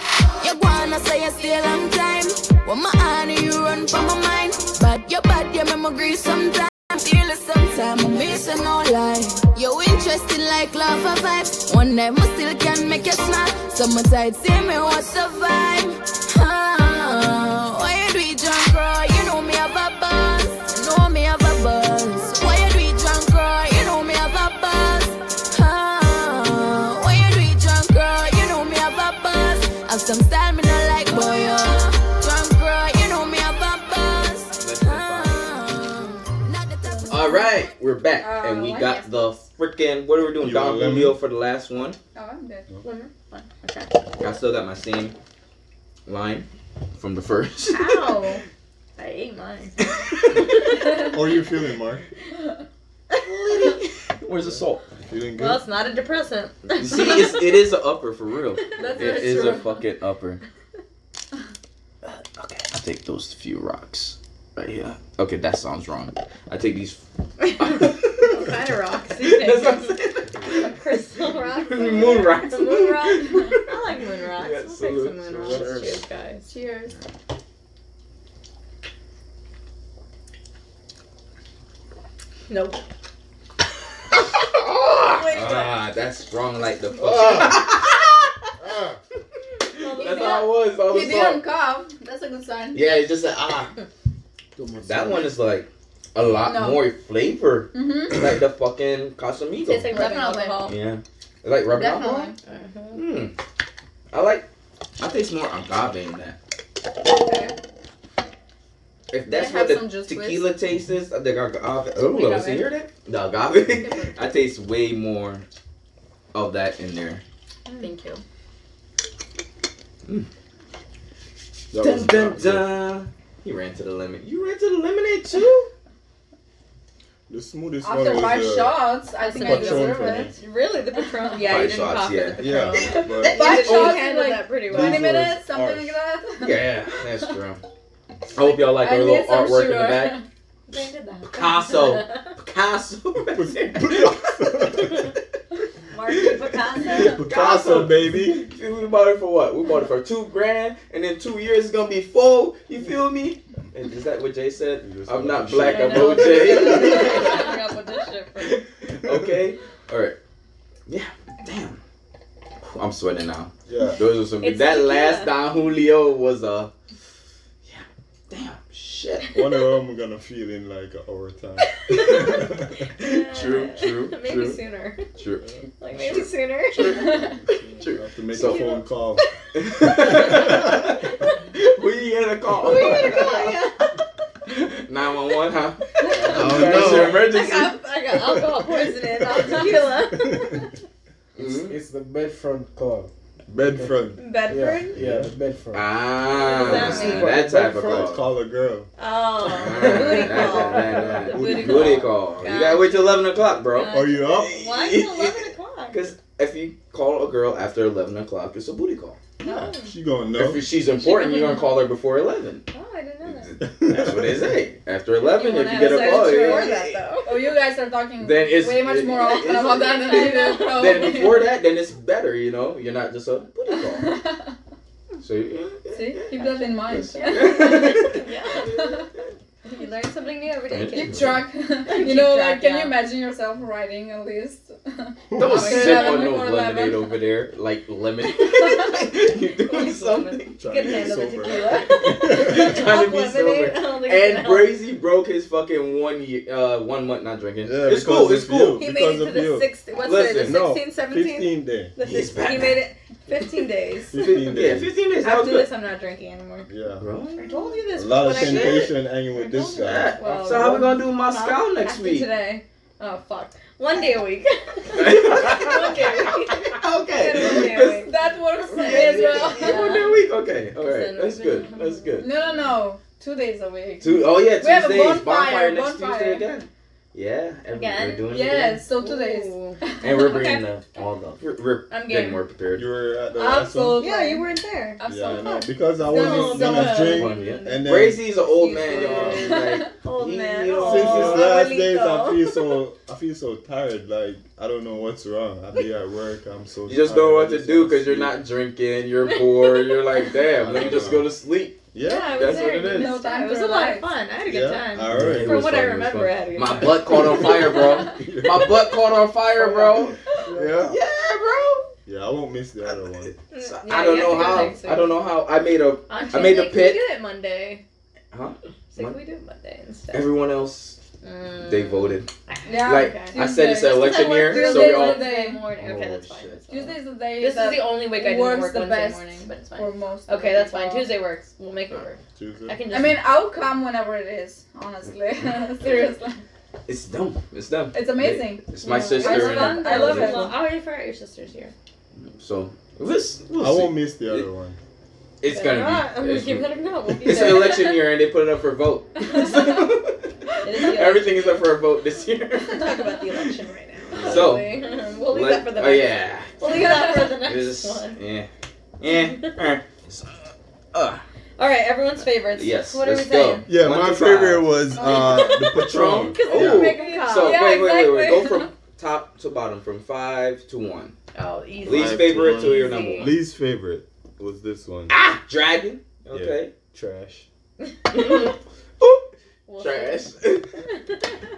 You wanna say you stay a long time. When my honey, you run from my mind. But your bad, your memory sometimes. Fearless sometimes, I'm missing no lie. You're interesting like love a vibe. One night, I still can make you smile. Summertime, see me, what's the vibe? Ah, why you do it, drunk girl? You know me have a buzz. You know me have a buzz. Why you do it, drunk girl? You know me have a buzz. Ah, why you do it, drunk girl? You know me have a buzz. Have some style, me not like boy. yeah. Drunk girl, you know me have a buzz. Ah, not the type of- All right, we're back, Uh, and we why got yes. the freaking what are we doing? You Don want lemon? Julio for the last one. Oh, I'm good. Okay. I still got my same line from the first. Ow. I ate mine. How are you feeling, Mark? Where's the salt? Feeling good? well, it's not a depressant. You see, it's, it is an upper for real. That's It what it's is a from. fucking upper. Okay, I take those few rocks right here. Okay, that sounds wrong. I take these. What kind of rocks? you That's what I'm think? saying. Crystal rocks. Moon rocks. Moon rock. I like moon rocks. Yeah, we'll take salute, some moon salute. rocks. Cheers, guys. Cheers. Nope. ah, that's strong like the fuck. That's how I was. All He the salt. didn't cough. That's a good sign. Yeah, it's just like ah. That one is like a lot No. more flavor, Mm-hmm. like the fucking Casamigo. Tastes like rubbing Definitely. alcohol. yeah, it's like rubbing alcohol. Definitely. Mhm. Hmm. I like. I taste more agave in that. Okay. If They that's what have the some juice tequila tastes is, I think agave. Oh, Agave. you hear that? The agave. I taste way more of that in there. Mm. Thank you. uh, That Dun, was dun, not good. dun. He ran to the lemon. You ran to the lemonade too. The smoothest one After five was uh, shots, I think I Patron deserve for me. it. Really, the Patron? Yeah, Five you didn't shots, cough yeah. at the Yeah, Patron. but Five You shots handled is that pretty These well. 20 was minutes, something harsh. like that. Yeah, that's true. I hope y'all like I our need little some artwork in the sugar. back. They did that. Picasso. Picasso. Mark Picasso. Picasso, baby. we bought it for what? We bought it for two grand, and in two years it's gonna be four. You feel me? And Is that what Jay said? You just I'm not love the black. shit. I'm I OJ. know. Coming up with this shit for- okay. All right. Yeah. Damn. I'm sweating now. Yeah. Those are some. It's that tequila. last Don Julio was a. Yeah. Damn. Shit. One of them we're gonna feel in like an hour time. True, true, Maybe true. sooner. True. Like maybe sooner. You have to make So- a phone call. we get a call. we gotta call. Yeah. 911, huh? Oh, Sorry, it's no. an I emergency. got, I got alcohol poisoning. I'll tequila. It's, Mhm. it's the Bedfront Club. Bedfront. Yeah, Bedford. yeah, the Bedfront. Ah, What does that mean? that type of Bedfront. call. Call a girl. Oh, Ah, the booty that- call. that- that- The that. booty Booty call. call. You Yeah. gotta wait till 11 o'clock, bro. Yeah. Are you up? Why is it eleven o'clock? Because if you call a girl after 11 o'clock, it's a booty call. Oh, She gonna know. If she's important, you're going to call her before 11. oh, I didn't know that. That's what they say. After 11, You if you wanna get have a call, sex yeah, before yeah, that, yeah. though. Oh, you guys are talking then it's way much it- more it- often it's- about that than I do. Then probably. before that, then it's better, you know? You're not just a booty call. So, yeah, yeah, See, yeah. keep that in mind. Yes. You learn something new every day. Thank kid. Keep track. you Keep know, track, like, can yeah. you imagine yourself writing a list? Don't Okay. sip on no Before lemonade 11. over there, like lemon. you doing Lemon. something? Trying Good to be handle the sober. tequila. Trying to be Lemonade, sober. I don't think I And can Brazy broke his fucking one year, uh, one month not drinking. Yeah, it's because cool. of It's cool. help. He because made it to of the you. sixth. What's it? Listen, The no, 16, 17? 15 day. The He's 15 he back. made it 15 days. 15 yeah, days. 15 days. That was After good. this, I'm not drinking anymore. Yeah. I Right? told you A this. lot of when I- shit. temptation hanging with this guy. Yeah. Well, so how we gonna do Moscow Huh? next After week? today. Oh fuck. One day a week. okay. Let's- That works for Yeah, me as well. yeah, One day a week. Okay. All right. Listen, That's listen. good. That's good. No, no, no. Two days a week. Two, oh yeah, We have a Tuesdays. Bonfire, bonfire, next Tuesday bonfire. again. Yeah, every, we're Again? doing it Yeah, again. so two days. Ooh. And we're Okay. bringing the all the we're, we're I'm getting game. more prepared. You were at the last one? Absolutely. Yeah, you weren't there. Yeah, I Absolutely. know. Because I No, wasn't gonna no. drink. Fun, yeah. And then Brazy's an old man, y'all. Yeah. Like, Old He- man. oh. he- Aw, since his last days, I Abuelito. feel so I feel so tired. Like I don't know what's wrong. I be at work. I'm so. You just tired. don't know I what to just do wanna because you're sleep. not drinking, you're bored, you're like, damn, let me just go to sleep. Yeah. I was that's there. what it is. No time. It was for a lot life. of fun. I had a yeah. good time. All It right. From was what fun, I it was remember, fun. I had a good My time. butt caught on fire, bro. My butt caught on fire, bro. Yeah. Yeah, bro. Yeah. I won't miss the other one. So, Mm, Yeah, I don't you know have to go how. next week. I don't know how. I made a. On Tuesday, I made a Can pick. we do it Monday? Huh? So can we do it Monday Mm. instead? Everyone else, they voted. Yeah. Like I said, it's an Tuesday. election Just 'cause I year, work so we Tuesday, all. Tuesday. morning. Okay, Oh, that's fine. shit. that's fine. Tuesday is the day This is that the only week I didn't works work the Wednesday best morning, but it's for fine. most. of Okay, the that's fine. people. Tuesday works. We'll make it work. I Tuesday. can I just. mean, I'll come whenever it is. Honestly, seriously, It's dumb. It's dumb. it's amazing. It's my Yeah. sister. I and- love- I love it. Oh, you forgot your sister's here. So this, I we'll see. won't miss the other one. It's gonna Alright, be. I'm it's gonna keep gonna- letting her know. We'll be It's there. an election year and they put it up for vote. Everything is up for a vote this year. Talk about the election right now. So, we'll leave Let- that for the oh next. yeah. We'll leave that for the next This is one. yeah, yeah. alright. So, uh, All right, everyone's favorites. yes. What are let's we go. saying? Yeah. One my to favorite five. was uh, uh, the Patron. Patron. Oh. Because Yeah. we make them come. So Yeah, wait, wait, wait, wait. Go exactly. from top to bottom, from five to one. Oh, easy. Least Five to favorite one. to, your number one. Least favorite was this one. Ah, dragon. Okay. Trash. Oop, We'll trash.